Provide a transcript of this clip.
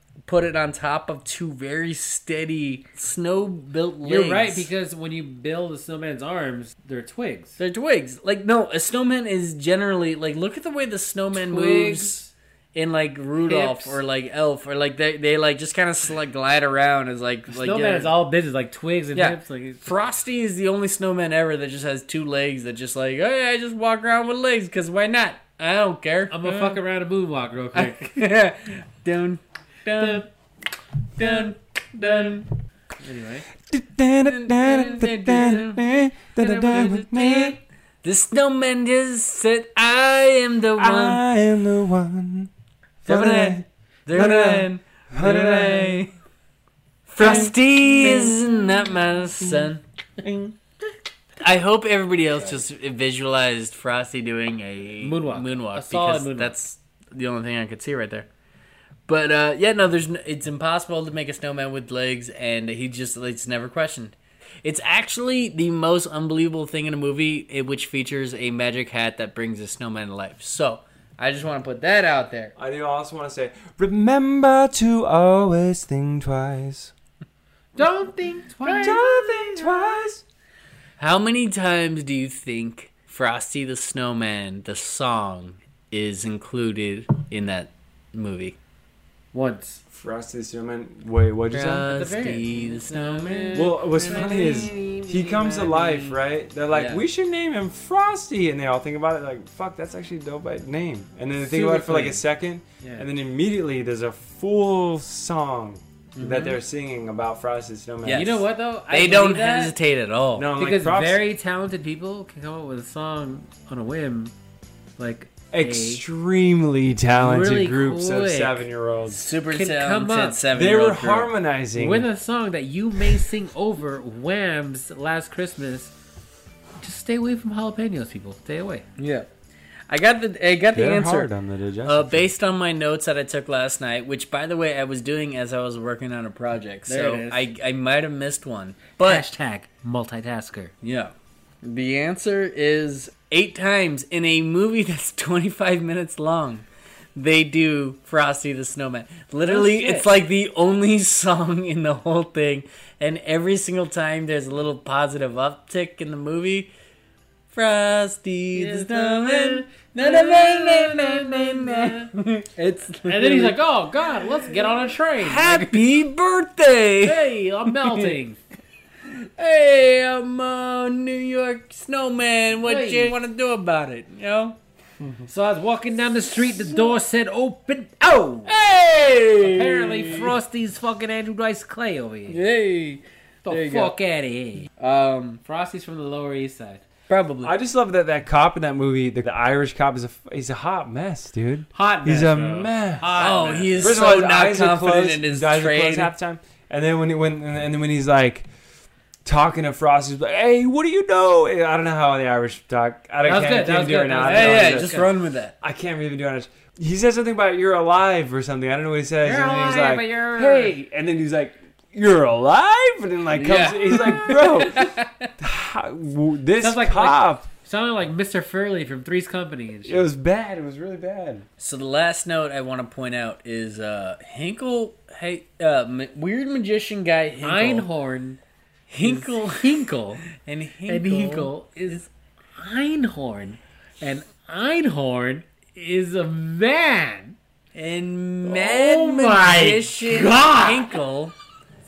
put it on top of two very steady snow-built legs. You're right because when you build a snowman's arms, they're twigs. they're twigs. Like no, a snowman is generally like look at the way the snowman moves in like Rudolph Hips. or like Elf or like they they like just kind of sl- like glide around as like like Snowman yeah. is all business, like twigs and Yeah. hips. Like it's- Frosty is the only snowman ever that just has two legs that just like hey I just walk around with legs because why not I don't care I'm gonna fuck around and moonwalk real quick. dun dun dun dun. anyway, I The snowman just said, "I am the one." am the one. for Dun-dun-dun, the- dun-dun-dun, dun-dun-dun. Frosty is not my son. I hope everybody else just visualized Frosty doing a Moonwalk. moonwalk A solid because moonwalk. that's the only thing I could see right there. But uh, yeah, no, there's n- it's impossible to make a snowman with legs, and he just it's never questioned. It's actually the most unbelievable thing in a movie, eh, which features a magic hat that brings a snowman to life. So I just want to put that out there. I do also want to say, remember to always think twice. don't think twice. Don't think twice. How many times do you think Frosty the Snowman, the song, is included in that movie? Once. Frosty the Snowman. Wait, what'd you say? Frosty the Snowman. Well, what's funny is he comes to life, right? They're like, Yeah. we should name him Frosty, and they all think about it like, fuck, that's actually a dope name. And then they think about it for like a Super second, Yeah. and then immediately there's a full song Mm-hmm. that they're singing about Frosty the Snowman. Yeah. You know what though? I they believe don't that hesitate at all. No, I'm because like, Frosty- very talented people can come up with a song on a whim, like a, extremely talented really groups of quick. seven-year-olds. Super Can come talented up. seven They year were old. harmonizing. with a song that you may sing over Wham's "Last Christmas." Just stay away from jalapenos, people. Stay away. Yeah. I got the I got the They're answer. hard on the digestion. Uh, based on my notes that I took last night, which by the way I was doing as I was working on a project, There so it is. I I might have missed one. But Hashtag multitasker. yeah, the answer is eight times in a movie that's 25 minutes long. They do Frosty the Snowman. Literally, shit. it's like the only song in the whole thing, and every single time there's a little positive uptick in the movie. Frosty the Snowman. Na, na, na, na, na, na, na. It's And then he's like, "Oh God, let's get on a train." Happy birthday! hey, I'm melting. Hey, I'm a New York snowman. What Hey. you want to do about it? You know? so I was walking down the street. The door said open. Oh, Hey! apparently Frosty's fucking Andrew Dice Clay over here. Hey. There The you go. fuck out of here. Um, Frosty's from the Lower East Side. probably. I just love that that cop in that movie, the, the Irish cop, is a he's a hot mess, dude. Hot. He's mess, a bro. mess. Hot. oh, mess. he is First of all, so his not eyes are confident closed, in his his eyes are trade. closed half the time. And then when he when and then when he's like talking to Frost, he's like, "Hey, what do you know?" I don't know how the Irish talk. I don't That was can't, good, that can't was do good, it that now. was I don't know Hey, how yeah, to do just it. run with that. I can't even do Irish. He says something about you're alive or something. I don't know what he says. You're and then he's alive, like, but you're- "Hey," and then he's like, "You're alive," and then like comes. Yeah. He's like, "Bro, how- w- this Sounds like- cop." Sounded like Mr. Furley from Three's Company and shit. it was bad. It was really bad. So the last note I want to point out is uh Hinkle, hey, uh, ma- weird magician guy Hinkle, Einhorn. Hinkle, Hinkle. and Hinkle, And Hinkle is Einhorn. And Einhorn is a man. And Mad Oh my Magician God. Hinkle